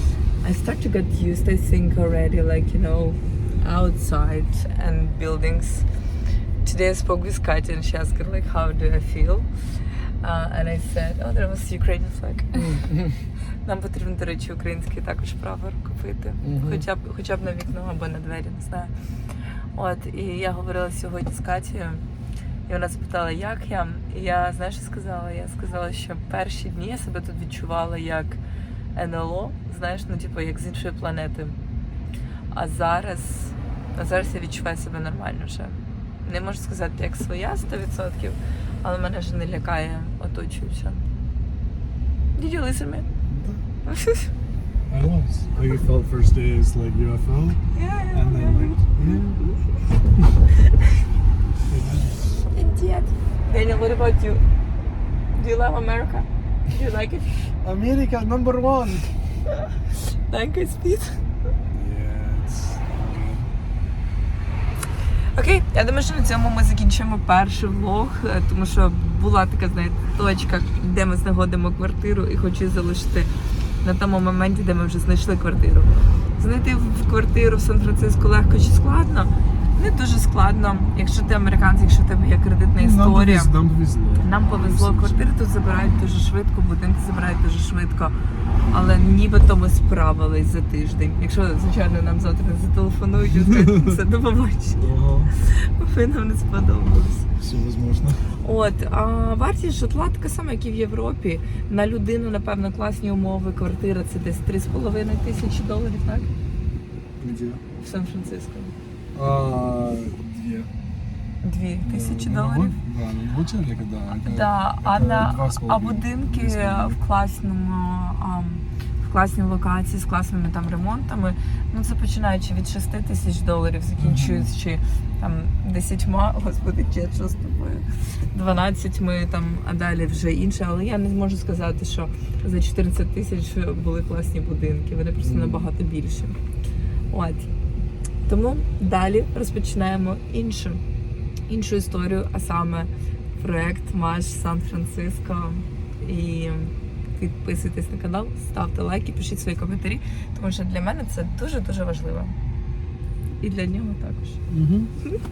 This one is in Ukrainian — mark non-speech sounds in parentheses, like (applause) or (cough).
I start to get used, I think, already, like, you know, outside and buildings. Today I spoke with Katya and she asked, like, how do I feel? Uh, and I said, oh, there was Ukrainian flag. (laughs) Нам потрібно, до речі, український також прапор купити. Хоча б хоча б на вікно або на двері, не знаю. От, і я говорила сьогодні з Катією, і вона запитала, як я. І я, знаєш, що сказала? Я сказала, що перші дні я себе тут відчувала як НЛО, знаєш, ну типу як з іншої планети. А зараз, а зараз я відчуваю себе нормально вже. Не можу сказати, як своя 100%, але мене вже не лякає, оточуюча. Did you listen me? I was. Like you felt first day is like UFO. Yeah, yeah, and then like yeah. (laughs) And yet. Daniel, what about you? Do you love America? Do you like it? America number one. Thank you, Speed. Окей, я думаю, що на цьому ми закінчимо перший влог, е, тому що була така, знаєте, точка, де ми знаходимо квартиру і хочу залишити на тому моменті, де ми вже знайшли квартиру. Знайти в квартиру в Сан-Франциско легко чи складно? Не дуже складно. Якщо ти американець, якщо в тебе є кредитна історія. Нам повезло. Нам повезло, квартири тут забирають дуже швидко, будинки забирають дуже швидко. Але нібито ми справились за тиждень. Якщо, звичайно, нам завтра не зателефонують, скажуть, все до побачення. Ви нам не сподобалось. Все возможно. От, а вартість житла така сама, як і в Європі. На людину, напевно, класні умови. Квартира це десь 3,5 тисячі доларів, так? Где? В Сан-Франциско. А, две. Дві тисячі Ну, доларів. Да, ну, да. Да, а на а будинки в класному в класній локації з класними там ремонтами. Ну це починаючи від 6 тисяч доларів, закінчуючи там 10, господи, що з тобою? 12 ми там, а далі вже інше. Але я не можу сказати, що за 14 тисяч були класні будинки. Вони просто набагато більше. От. Тому далі розпочинаємо іншу, іншу історію, а саме проект Маш Сан-Франциско. І підписуйтесь на канал, ставте лайки, пишіть свої коментарі, тому що для мене це дуже-дуже важливо. І для нього також.